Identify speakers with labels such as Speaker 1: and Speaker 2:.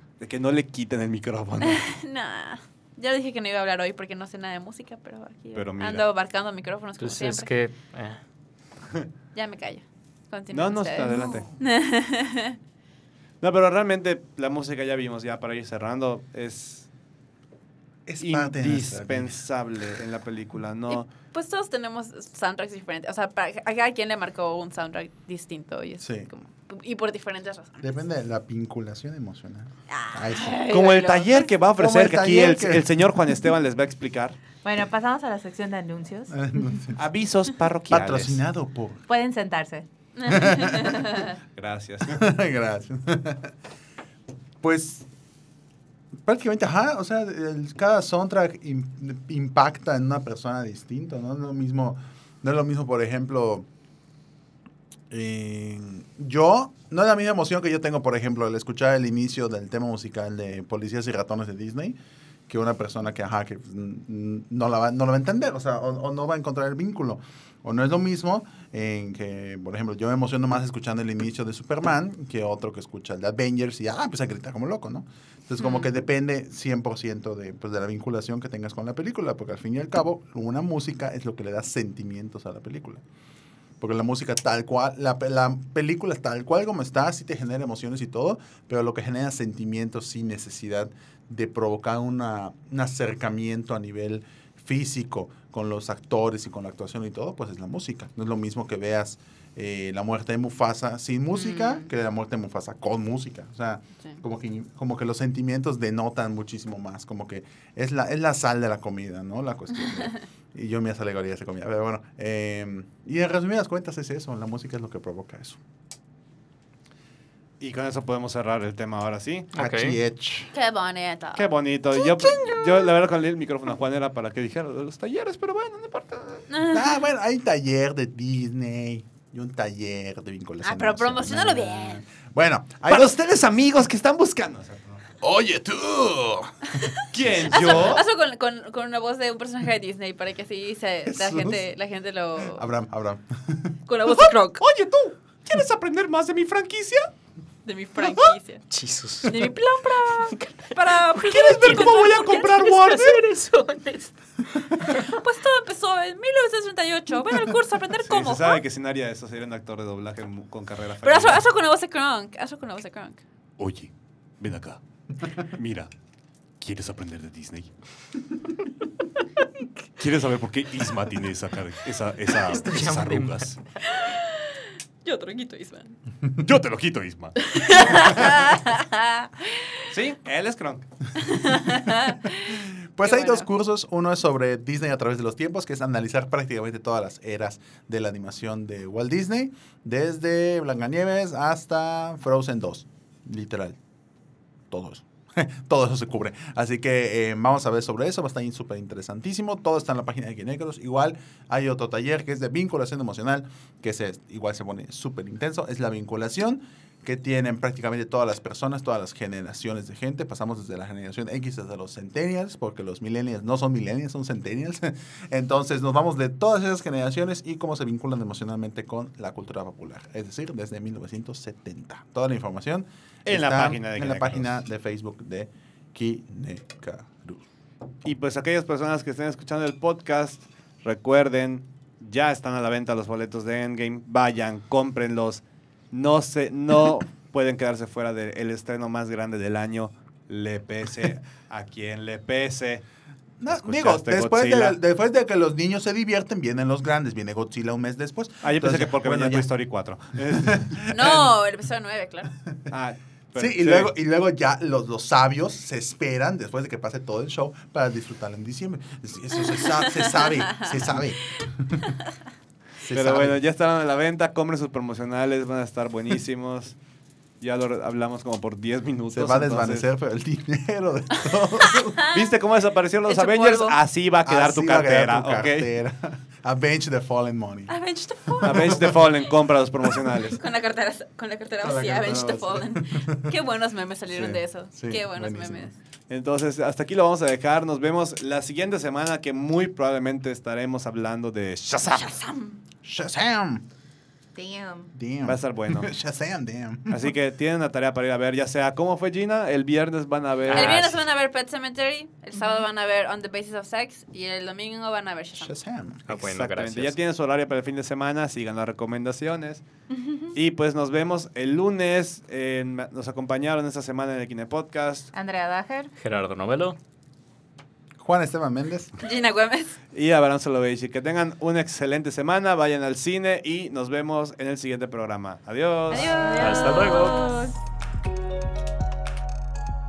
Speaker 1: De que no le quiten el micrófono.
Speaker 2: Nah. Ya dije que no iba a hablar hoy porque no sé nada de música, pero aquí
Speaker 1: Pero
Speaker 2: ando abarcando micrófonos como
Speaker 3: Pues es
Speaker 2: siempre.
Speaker 3: que... eh.
Speaker 2: Ya me callo.
Speaker 1: No,
Speaker 2: Continúen
Speaker 1: no,
Speaker 2: ustedes.
Speaker 1: adelante. No, pero realmente la música ya vimos, ya para ir cerrando, es
Speaker 4: Es parte de
Speaker 1: indispensable en la película, ¿no?
Speaker 2: Pues todos tenemos soundtracks diferentes. O sea, para, a cada quien le marcó un soundtrack distinto y, es
Speaker 4: Sí.
Speaker 2: como- y por diferentes razones.
Speaker 4: Depende de la vinculación emocional.
Speaker 2: Ay,
Speaker 1: Como el taller que va a ofrecer, que aquí el,
Speaker 4: que-
Speaker 1: el señor Juan Esteban les va a explicar.
Speaker 5: Bueno, pasamos a la sección de anuncios.
Speaker 1: Avisos parroquiales.
Speaker 4: Patrocinado por.
Speaker 5: Pueden sentarse.
Speaker 1: Gracias.
Speaker 4: Gracias. pues prácticamente, ajá, o sea, el- cada soundtrack im- impacta en una persona distinto, ¿no? Es lo mismo, no es lo mismo, por ejemplo, en- yo, no es la misma emoción que yo tengo, por ejemplo, al escuchar el inicio del tema musical de Policías y Ratones de Disney, que una persona que, ajá, que mm, no, la va, no la va a entender, o sea, o, o no va a encontrar el vínculo. O no es lo mismo en que, por ejemplo, yo me emociono más escuchando el inicio de Superman que otro que escucha el de Avengers y, ah, pues a gritar como loco, ¿no? Entonces, como que depende 100% de, pues, de la vinculación que tengas con la película, porque al fin y al cabo, una música es lo que le da sentimientos a la película. Porque la música tal cual, la, pe- la película tal cual como está, sí te genera emociones y todo, pero lo que genera sentimientos sin necesidad de provocar una, un acercamiento a nivel físico con los actores y con la actuación y todo, pues es la música. No es lo mismo que veas eh, la muerte de Mufasa sin música
Speaker 2: Mm.
Speaker 4: que la muerte de Mufasa con música. O sea,
Speaker 2: Sí.
Speaker 4: como que, como que los sentimientos denotan muchísimo más, como que es la, es la sal de la comida, ¿no? La cuestión. de- y yo me hace alegoría de esa comida. Pero bueno, eh, y en resumidas cuentas es eso, la música es lo que provoca eso.
Speaker 1: Y con eso podemos cerrar el tema ahora sí.
Speaker 3: Ok.
Speaker 4: Achiech.
Speaker 2: Qué bonita.
Speaker 1: Qué bonito. Yo, yo la verdad, con el micrófono a Juan era para que dijera los talleres, pero bueno, no importa.
Speaker 4: Ah, bueno, hay un taller de Disney y un taller de vinculación.
Speaker 2: Ah, pero promocionalo bien.
Speaker 4: Bueno, hay
Speaker 1: Para
Speaker 4: dos...
Speaker 1: ustedes, amigos que están buscando.
Speaker 4: Oye, tú.
Speaker 1: ¿Quién?
Speaker 2: Hazlo,
Speaker 1: ¿Yo?
Speaker 2: hazlo con, con, con una voz de un personaje de Disney para que así se, la, gente, la gente lo...
Speaker 4: Abraham, Abraham.
Speaker 2: Con la voz de Croc.
Speaker 1: Oye, tú. ¿Quieres aprender más de mi franquicia?
Speaker 2: De mi franquicia.
Speaker 3: Jesus.
Speaker 2: De mi plan para... para
Speaker 1: ¿Quieres ver cómo voy a comprar Warner?
Speaker 2: Pues todo empezó en 1938. Ven al curso aprender
Speaker 1: Sí,
Speaker 2: cómo.
Speaker 1: se sabe que sin haría eso sería un actor de doblaje con carrera
Speaker 2: Pero hazlo, hazlo con la voz de Kronk. Hazlo con la voz de Kronk.
Speaker 1: Oye, ven acá. Mira, ¿quieres aprender de Disney? ¿Quieres saber por qué Isma tiene esa, esa, esa, esas arrugas?
Speaker 2: Yo, Tronquito Isman.
Speaker 1: Yo te lo quito, Isma. sí, él es Kronk.
Speaker 4: Pues
Speaker 2: Qué
Speaker 4: hay dos cursos. Uno es sobre Disney a través de los tiempos, que es analizar prácticamente todas las eras de la animación de Walt Disney, desde Blancanieves hasta Frozen 2. Literal. Todo eso. Todo eso se cubre. Así que eh, vamos a ver sobre eso. Va a estar súper interesantísimo. Todo está en la página de Kinécaros. Igual hay otro taller que es de vinculación emocional, que se, igual se pone súper intenso. Es la vinculación que tienen prácticamente todas las personas, todas las generaciones de gente. Pasamos desde la generación X hasta los centennials, porque los millennials no son millennials, son centennials. Entonces nos vamos de todas esas generaciones y cómo se vinculan emocionalmente con la cultura popular. Es decir, desde 1970. Toda la información
Speaker 1: En la página de
Speaker 4: en la página de Facebook de Kinecarus.
Speaker 1: Y pues aquellas personas que estén escuchando el podcast, recuerden, ya están a la venta los boletos de Endgame. Vayan, cómprenlos. No se, no pueden quedarse fuera del estreno más grande del año. Le pese a quien le pese.
Speaker 4: No,
Speaker 1: ¿Escuchaste
Speaker 4: digo, después de, después de que los niños se divierten, vienen los grandes. Viene Godzilla un mes después.
Speaker 1: Ah, yo pensé
Speaker 4: Entonces,
Speaker 1: que porque
Speaker 4: bueno,
Speaker 1: venía Toy. Story 4.
Speaker 2: No, el episodio 9, claro.
Speaker 1: ah, pero-
Speaker 4: Sí, y, Luego, y luego ya los, los sabios se esperan después de que pase todo el show para disfrutarlo en diciembre. Eso se, se sabe, se sabe. Se
Speaker 1: Pero
Speaker 4: sabe.
Speaker 1: bueno, ya están a la venta. Compren sus promocionales, van a estar buenísimos. Ya lo hablamos como por 10 minutos.
Speaker 4: se va a
Speaker 1: entonces-
Speaker 4: desvanecer, pero el dinero de todo.
Speaker 1: ¿Viste cómo desaparecieron los
Speaker 2: Hecho
Speaker 1: Avengers?
Speaker 2: polvo.
Speaker 1: Así va a quedar
Speaker 4: Así
Speaker 1: tu
Speaker 4: va a quedar
Speaker 1: cartera,
Speaker 4: tu
Speaker 1: ¿ok?
Speaker 4: cartera. Avenge the fallen money.
Speaker 2: Avenge the Fallen.
Speaker 1: Avenge the Fallen, compra los promocionales.
Speaker 2: Con la cartera, con la cartera vacía, Avenge the. Fallen. Qué buenos memes salieron
Speaker 4: Sí,
Speaker 2: de eso.
Speaker 4: sí,
Speaker 2: Qué buenos
Speaker 4: buenísimo.
Speaker 2: memes.
Speaker 1: Entonces, hasta aquí lo vamos a dejar. Nos vemos la siguiente semana que muy probablemente estaremos hablando de Shazam.
Speaker 2: Shazam.
Speaker 4: Shazam.
Speaker 5: Damn.
Speaker 4: Damn.
Speaker 1: Va a estar bueno.
Speaker 4: Shazam, damn.
Speaker 1: Así que tienen una tarea para ir a ver, ya sea cómo fue Gina, el viernes van a ver...
Speaker 2: El viernes van a ver Pet Cemetery, el sábado van a ver On the Basis of Sex y el domingo van a ver Shazam.
Speaker 4: Shazam.
Speaker 3: Ah, bueno,
Speaker 1: Exactamente.
Speaker 3: gracias.
Speaker 1: Ya tienen su horario para el fin de semana, sigan las recomendaciones. Y pues nos vemos el lunes. en- nos acompañaron esta semana en el Kine Podcast.
Speaker 5: Andrea Dager.
Speaker 3: Gerardo Novelo.
Speaker 4: Juan Esteban Méndez.
Speaker 2: Gina Güemes.
Speaker 1: Y Abraham Soloveitch. Que tengan una excelente semana, vayan al cine y nos vemos en el siguiente programa. Adiós.
Speaker 2: Adiós.
Speaker 3: Hasta luego.